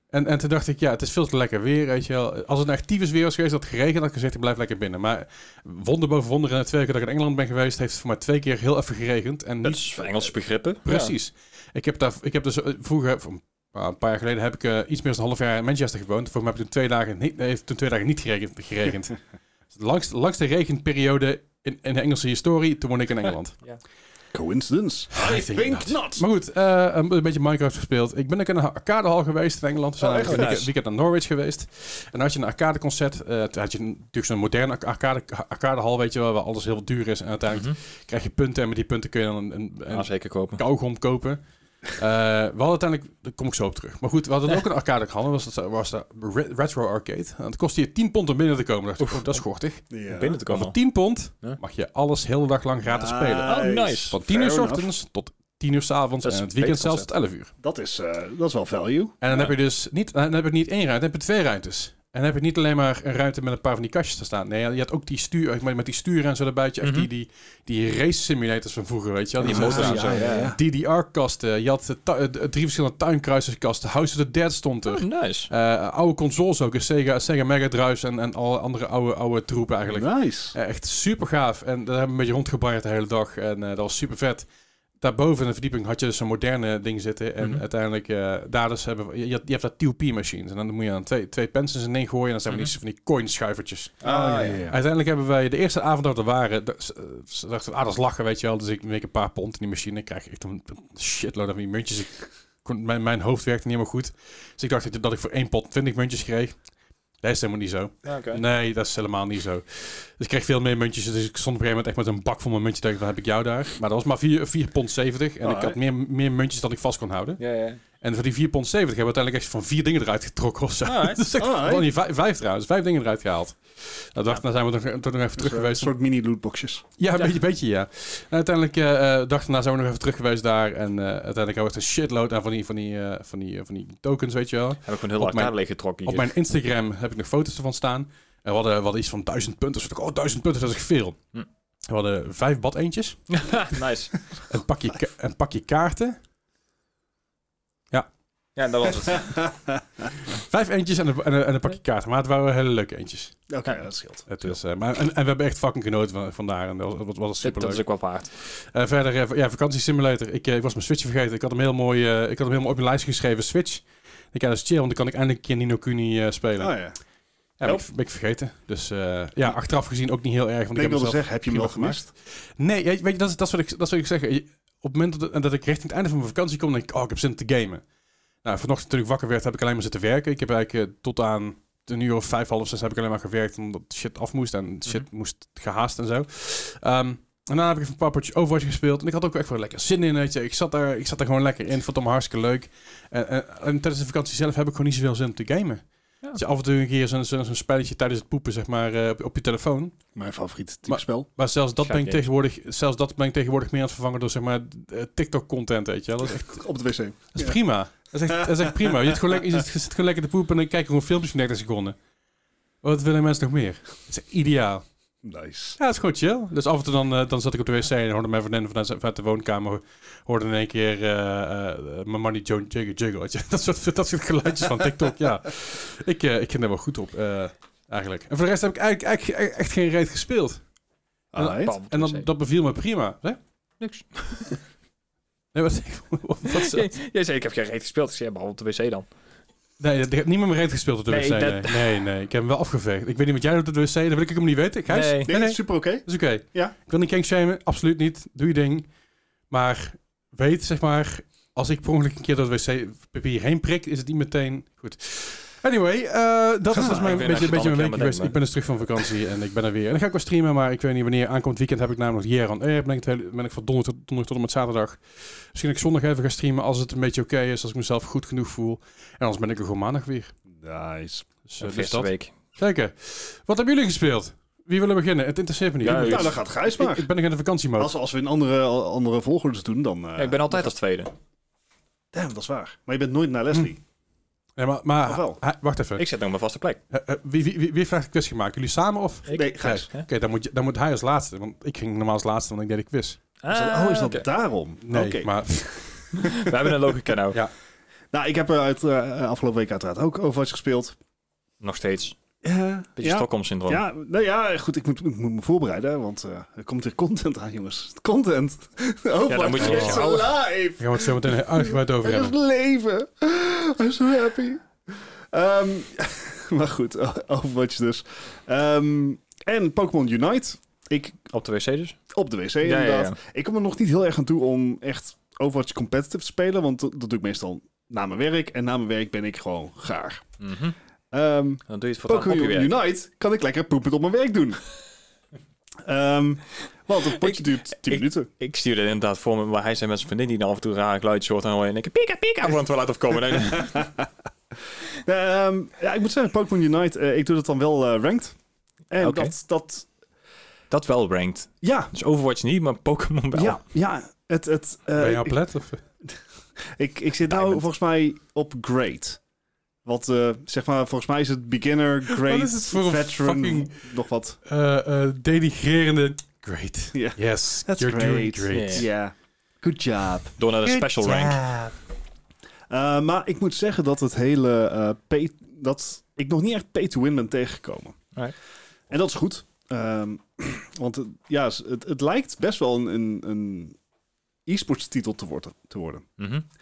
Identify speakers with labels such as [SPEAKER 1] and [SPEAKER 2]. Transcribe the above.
[SPEAKER 1] En, en toen dacht ik, ja, het is veel te lekker weer, weet je wel. Als het een actief is weer was geweest, dat het geregend, had ik gezegd, ik blijf lekker binnen. Maar wonder boven wonder, en de twee keer dat ik in Engeland ben geweest, heeft het voor mij twee keer heel even geregend. En
[SPEAKER 2] Dat
[SPEAKER 1] niet
[SPEAKER 2] is voor Engelse begrippen.
[SPEAKER 1] Precies. Ik heb daar, ik heb dus eh, vroeger, voor een paar- een paar jaar geleden, heb ik eh, iets meer dan een half jaar in Manchester gewoond. Volgens mij heb ik toen twee dagen niet, nee, heeft toen twee dagen niet geregend. geregend. Dus Langs, langste regenperiode in, in de Engelse historie, toen woon ik in Engeland.
[SPEAKER 3] Coincidence.
[SPEAKER 1] I
[SPEAKER 3] Think not.
[SPEAKER 1] Maar goed, eh, een een beetje Minecraft gespeeld. Ik ben ook in een arcadehal geweest in Engeland. We zijn
[SPEAKER 2] Oh, echt?
[SPEAKER 1] eigenlijk een
[SPEAKER 2] Nice.
[SPEAKER 1] weekend naar Norwich geweest. En dan had je een arcadeconcert. eh toen had je een- natuurlijk zo'n moderne arc- arcade, arcadehal, weet je wel, waar alles heel duur is. En uiteindelijk
[SPEAKER 2] Mhm.
[SPEAKER 1] krijg je punten en met die punten kun je dan een, een, een
[SPEAKER 2] Ja, zeker kopen.
[SPEAKER 1] kauwgom kopen. Eh, we hadden uiteindelijk, daar kom ik zo op terug. Maar goed, we hadden ook een arcade gehad. Was dat was de Re- Retro Arcade. En het kostte je 10 pond om binnen te komen. Dacht ik, oh, dat is gortig.
[SPEAKER 3] Ja.
[SPEAKER 2] Binnen te
[SPEAKER 1] Maar
[SPEAKER 2] komen.
[SPEAKER 1] voor 10 pond
[SPEAKER 2] Oh. Ja.
[SPEAKER 1] mag je alles heel de dag lang gratis spelen.
[SPEAKER 2] Oh, nice.
[SPEAKER 1] Van 10 uur s
[SPEAKER 3] Ah, fair
[SPEAKER 1] ochtends tot 10 uur s avonds
[SPEAKER 2] Dat
[SPEAKER 1] en
[SPEAKER 2] is
[SPEAKER 1] het
[SPEAKER 2] een
[SPEAKER 1] weekend
[SPEAKER 2] beter
[SPEAKER 1] zelfs tot 11 uur.
[SPEAKER 3] Dat is, eh, dat is wel value.
[SPEAKER 1] En dan
[SPEAKER 2] Ja.
[SPEAKER 1] heb je dus niet, dan heb ik niet één ruimte, dan heb je twee ruimtes. En dan heb je niet alleen maar een ruimte met een paar van die kastjes te staan. Nee, je had ook die stuur, eh, met met die sturen en zo erbuiten. Echt
[SPEAKER 2] Mhm.
[SPEAKER 1] die, die, die race simulators van vroeger, weet je wel. Die
[SPEAKER 2] Ah,
[SPEAKER 1] motor
[SPEAKER 2] ja,
[SPEAKER 1] en zo.
[SPEAKER 2] ja, ja.
[SPEAKER 1] DDR-kasten. Je had eh, tu- eh, drie verschillende tuinkruiserskasten. House of the Dead stond er.
[SPEAKER 2] Oh, nice.
[SPEAKER 1] Eh, oude consoles ook. een Sega, Sega Mega Drive en, en alle andere oude, oude troepen eigenlijk.
[SPEAKER 3] Nice.
[SPEAKER 1] Eh, echt super gaaf. En daar hebben we een beetje rondgebracht de hele dag. En eh, dat was super vet. Daarboven in de verdieping had je dus een moderne ding zitten. En
[SPEAKER 2] Mhm.
[SPEAKER 1] uiteindelijk, eh, daar dus hebben we, je, je hebt dat TOP-machines. En dan moet je dan twee, twee pencils in één gooien. En dan zijn we die, van die coinschuivertjes.
[SPEAKER 3] Ah, ja, ja, ja.
[SPEAKER 1] Uiteindelijk hebben wij de eerste avond dat we er waren, da- s- eh, ze dachten, ah, dat is lachen, weet je wel. Dus ik maak een paar pond in die machine. Ik krijg echt een een shitload aan die muntjes. Ik kon, mijn, mijn hoofd werkte niet helemaal goed. Dus ik dacht dat, dat ik voor één pot 20 muntjes kreeg. Dat is helemaal niet zo. Nee, dat is helemaal niet zo. Dus ik kreeg veel meer muntjes. Dus ik stond op een gegeven moment echt met een bak vol mijn muntjes. Dacht, ik, dan heb ik jou daar. Maar dat was maar 4, 4 pond 70. En ik
[SPEAKER 3] Alright.
[SPEAKER 1] had meer, meer muntjes dan ik vast kon houden.
[SPEAKER 2] Ja, ja.
[SPEAKER 1] En voor die 4 pond 70 hebben we uiteindelijk echt van vier dingen eruit getrokken of zo.
[SPEAKER 2] Alright.
[SPEAKER 1] Dus ik
[SPEAKER 3] Alright.
[SPEAKER 1] wel niet vijf, vijf trouwens, vijf dingen eruit gehaald. Nou, dacht, nou zijn we toch- toch nog even terug
[SPEAKER 3] Dus, eh,
[SPEAKER 1] geweest.
[SPEAKER 3] Een soort mini lootboxjes.
[SPEAKER 1] Ja, een beetje, beetje ja. En uiteindelijk eh eh, dacht ik, nou zijn we nog even terug geweest daar. En eh uiteindelijk hebben we echt een shitload aan van die, van die, eh, van die, eh, van die tokens, weet je wel.
[SPEAKER 2] Heb ik gewoon heel
[SPEAKER 1] Op mijn-
[SPEAKER 2] arcade leeggetrokken
[SPEAKER 1] Op
[SPEAKER 2] hier.
[SPEAKER 1] mijn Instagram heb ik nog foto's ervan staan. En we hadden, we hadden iets van duizend punten. Dus ik dacht, oh, duizend punten, dat is echt veel.
[SPEAKER 2] Hm.
[SPEAKER 1] We hadden vijf bad eentjes.
[SPEAKER 2] nice.
[SPEAKER 1] Een pakje, ka- een pakje kaarten.
[SPEAKER 2] Ja, dat was het.
[SPEAKER 1] Vijf eentjes en een, en, een, en een pakje kaarten. Maar het waren wel hele leuke eentjes.
[SPEAKER 3] Oké,
[SPEAKER 2] Ja.
[SPEAKER 3] dat scheelt.
[SPEAKER 1] Het is, eh, maar, en, en we hebben echt fucking genoten van, vandaar. En dat was, dat was
[SPEAKER 2] Dat,
[SPEAKER 1] superleuk.
[SPEAKER 2] is ook wel waard.
[SPEAKER 1] Eh, verder, eh, v- ja, vakantiesimulator. Ik, eh, ik was mijn Switch vergeten. Ik had hem heel mooi, eh, ik had hem helemaal op mijn lijst geschreven. Switch. Ik ja, dat is chill, want dan kan ik eindelijk een keer Nino Kuni eh,
[SPEAKER 2] Ah,
[SPEAKER 1] spelen.
[SPEAKER 3] Oh, ja.
[SPEAKER 1] ja, ben, ik, ben ik vergeten. Dus eh, ja, achteraf gezien ook niet heel erg. Want
[SPEAKER 3] Nee, ik
[SPEAKER 1] ik heb
[SPEAKER 3] wilde
[SPEAKER 1] mezelf-
[SPEAKER 3] zeggen, heb je hem wel
[SPEAKER 1] prima
[SPEAKER 3] gemist?
[SPEAKER 1] Nee, ja, weet je, dat is, dat is wat ik, dat is wat ik zeg. Je- Op het moment dat, dat ik richting het einde van mijn vakantie kom, denk ik, oh, ik heb zin om te gamen. Nou, vanochtend toen ik wakker werd, heb ik alleen maar zitten werken. Ik heb eigenlijk eh, tot aan een uur of vijf, half zes heb ik alleen maar gewerkt omdat shit af moest en shit moest gehaast en zo. Ehm, en daarna heb ik even een paar potjes Overwatch gespeeld. En ik had ook echt wel lekker zin in, weet je. Ik zat daar, ik zat daar gewoon lekker in. Vond het allemaal hartstikke leuk. En, en, en tijdens de vakantie zelf heb ik gewoon niet zoveel zin om te gamen.
[SPEAKER 2] Ja.
[SPEAKER 1] Dus af en toe een keer zo'n zo'n- zo'n spelletje tijdens het poepen, zeg maar, eh, op, op je telefoon.
[SPEAKER 3] Mijn favoriet type
[SPEAKER 1] Maar-
[SPEAKER 3] spel.
[SPEAKER 1] Maar zelfs dat,
[SPEAKER 2] Ga
[SPEAKER 1] ben ik
[SPEAKER 2] ik
[SPEAKER 1] tegenwoordig, zelfs dat ben ik tegenwoordig meer aan het vervangen door zeg maar eh, TikTok-content, weet je wel. Dat is, echt, dat
[SPEAKER 3] Op de wc.
[SPEAKER 1] is
[SPEAKER 3] Ja.
[SPEAKER 1] prima. Dat is echt, dat is echt prima. Je zit, gewoon lekker, je, zit, je zit gewoon lekker te poepen en dan kijk je gewoon filmpjes van 30 seconden. Wat willen mensen nog meer? Dat is ideaal.
[SPEAKER 3] Nice.
[SPEAKER 1] Ja, dat is gewoon chill. Dus af en toe dan, eh, dan zat ik op de wc en hoorde mijn vriendin vanuit, vanuit de woonkamer... hoorde in één keer eh eh, mijn money Joan jiggle jiggle. weet je. Dat soort, dat soort geluidjes van TikTok, ja. Ik, eh, ik ging daar wel goed op, eh, eigenlijk. En voor de rest heb ik eigenlijk, eigenlijk echt geen reet gespeeld.
[SPEAKER 3] Alright.
[SPEAKER 2] Bam,
[SPEAKER 1] En dan,
[SPEAKER 2] wc.
[SPEAKER 1] dat beviel me prima. Hè?
[SPEAKER 2] Niks.
[SPEAKER 1] Nee, wat, wat, wat-
[SPEAKER 2] Jij, jij zei, ik heb geen reet gespeeld. Ik zei, ja, maar op de wc dan.
[SPEAKER 1] nee, ik heb niet met mijn reet gespeeld op de
[SPEAKER 2] Nee,
[SPEAKER 1] wc. Nee.
[SPEAKER 2] dat-
[SPEAKER 1] nee, nee, ik heb hem wel afgeveegd. Ik weet niet wat jij doet op de wc, dat wil ik ook hem niet weten. Gijs?
[SPEAKER 2] Nee.
[SPEAKER 3] Nee,
[SPEAKER 1] nee.
[SPEAKER 3] super oké.
[SPEAKER 1] Dat is oké.
[SPEAKER 3] Ja.
[SPEAKER 1] Ik wil niet kankshamen, absoluut niet. Doe je ding. Maar weet, zeg maar, als ik per ongeluk een keer door het wc-papier heen prik, is het niet meteen goed. Anyway, eh, dat is dus
[SPEAKER 2] ik weet
[SPEAKER 1] mijn
[SPEAKER 2] niet
[SPEAKER 1] beetje,
[SPEAKER 2] of je het
[SPEAKER 1] beetje
[SPEAKER 2] allemaal
[SPEAKER 1] mijn week geweest.
[SPEAKER 2] kan bedenken,
[SPEAKER 1] Ik ben dus terug van vakantie en ik ben er weer. En dan ga ik wel streamen, maar ik weet niet wanneer. Aankomend weekend heb ik namelijk Year on Air. Ben ik, het hele, ben ik van donderdag, tot- donderdag tot en met zaterdag. Misschien dat ik zondag even ga streamen als het een beetje oké is. Als ik mezelf goed genoeg voel. En anders ben ik er gewoon maandag weer.
[SPEAKER 3] Nice.
[SPEAKER 1] Dus, eh,
[SPEAKER 2] Een
[SPEAKER 1] dus
[SPEAKER 2] verse
[SPEAKER 1] dat.
[SPEAKER 2] week.
[SPEAKER 1] Zeker. Wat hebben jullie gespeeld? Wie willen beginnen? Het interesseert me niet.
[SPEAKER 2] Ja,
[SPEAKER 1] ik,
[SPEAKER 3] Nou, dan gaat Gijs
[SPEAKER 1] ik,
[SPEAKER 3] maar.
[SPEAKER 1] ik ben nog in de vakantiemodus.
[SPEAKER 3] Als, als we in andere, andere volgordes doen, dan... eh,
[SPEAKER 2] Ja, ik ben altijd als tweede.
[SPEAKER 3] Damn, dat is waar. Maar je bent nooit naar
[SPEAKER 1] Hm.
[SPEAKER 3] Leslie.
[SPEAKER 1] Nee, maar,
[SPEAKER 3] Of
[SPEAKER 1] maar
[SPEAKER 3] wel?
[SPEAKER 1] hij- wacht even.
[SPEAKER 2] Ik zit nog op mijn vaste plek.
[SPEAKER 1] Eh, eh, wie, wie, wie, wie heeft de quiz gemaakt? Jullie samen of?
[SPEAKER 2] Ik-
[SPEAKER 3] Nee, Gijs.
[SPEAKER 1] Ah, Oké, dan, moet je- dan moet hij als laatste. Want ik ging normaal als laatste, want ik deed de quiz.
[SPEAKER 3] Is dat- oh, is dat
[SPEAKER 2] Ah, oké.
[SPEAKER 3] daarom?
[SPEAKER 1] Nee,
[SPEAKER 3] Oké.
[SPEAKER 1] maar
[SPEAKER 2] We hebben een logica nou.
[SPEAKER 1] Ja.
[SPEAKER 3] Nou, ik heb eh, uit, eh, afgelopen week uiteraard ook Overwatch gespeeld.
[SPEAKER 2] Nog steeds.
[SPEAKER 3] Ja,
[SPEAKER 2] Beetje
[SPEAKER 3] Eh, ja,
[SPEAKER 2] Stockholm-syndroom.
[SPEAKER 3] ja, nou ja, goed, ik moet, ik moet me voorbereiden, hè, want eh, er komt weer content aan, jongens. Content. Overwatch
[SPEAKER 2] dan moet je
[SPEAKER 3] is
[SPEAKER 2] echt-
[SPEAKER 3] alive.
[SPEAKER 1] daar gaan we het zo meteen uitgebreid over
[SPEAKER 3] Het
[SPEAKER 1] hebben.
[SPEAKER 3] is leven. I'm so happy. Ehm, maar goed, Overwatch dus. Ehm, en Pokémon Unite. Ik
[SPEAKER 2] Op de wc dus.
[SPEAKER 3] op de wc
[SPEAKER 2] ja, ja.
[SPEAKER 3] inderdaad. Ik kom er nog niet heel erg aan toe om echt Overwatch competitive te spelen. Want dat, dat doe ik meestal na mijn werk. En na mijn werk ben ik gewoon gaar.
[SPEAKER 2] Mhm.
[SPEAKER 3] Ehm,
[SPEAKER 2] Dan doe je het voor
[SPEAKER 3] Pokémon
[SPEAKER 2] op je werk.
[SPEAKER 3] Unite kan ik lekker poepend op mijn werk doen. Ehm, want een potje duurt 10
[SPEAKER 2] ik-
[SPEAKER 3] minuten.
[SPEAKER 2] Ik stuurde het inderdaad voor me, maar hij zei met zijn vriendin die dan af en toe raar geluidjes hoort. En dan hoor je en ik pika pika van het toilet afkomen. En dan-
[SPEAKER 3] Eh, ehm, ja, ik moet zeggen, Pokémon Unite, eh, ik doe dat dan wel eh, ranked. En
[SPEAKER 2] Oké.
[SPEAKER 3] dat, dat,
[SPEAKER 2] dat wel ranked.
[SPEAKER 3] ja,
[SPEAKER 2] Dus Overwatch niet, maar Pokémon wel.
[SPEAKER 3] ja, ja. Het, het, eh,
[SPEAKER 1] Ben je
[SPEAKER 3] ik,
[SPEAKER 1] applet? Of?
[SPEAKER 3] ik, ik zit nou
[SPEAKER 2] Diamond.
[SPEAKER 3] volgens mij op Great. Wat, eh, zeg maar, volgens mij is het beginner, great,
[SPEAKER 1] is het voor een
[SPEAKER 3] veteran,
[SPEAKER 1] fucking-
[SPEAKER 3] nog wat.
[SPEAKER 1] eh eh denigrerende. Great.
[SPEAKER 3] Ja.
[SPEAKER 1] Yes,
[SPEAKER 3] That's
[SPEAKER 1] you're doing
[SPEAKER 3] great.
[SPEAKER 1] great.
[SPEAKER 2] Ja.
[SPEAKER 3] Ja. Good job.
[SPEAKER 2] Door naar de special rank.
[SPEAKER 3] Eh, maar ik moet zeggen dat het hele eh, pay, dat ik nog niet echt pay to win ben tegengekomen.
[SPEAKER 2] Alright.
[SPEAKER 3] En dat is goed. Ehm, want het, ja, het, het lijkt best wel een, een, een e-sports titel te worden, te worden.
[SPEAKER 2] Mhm.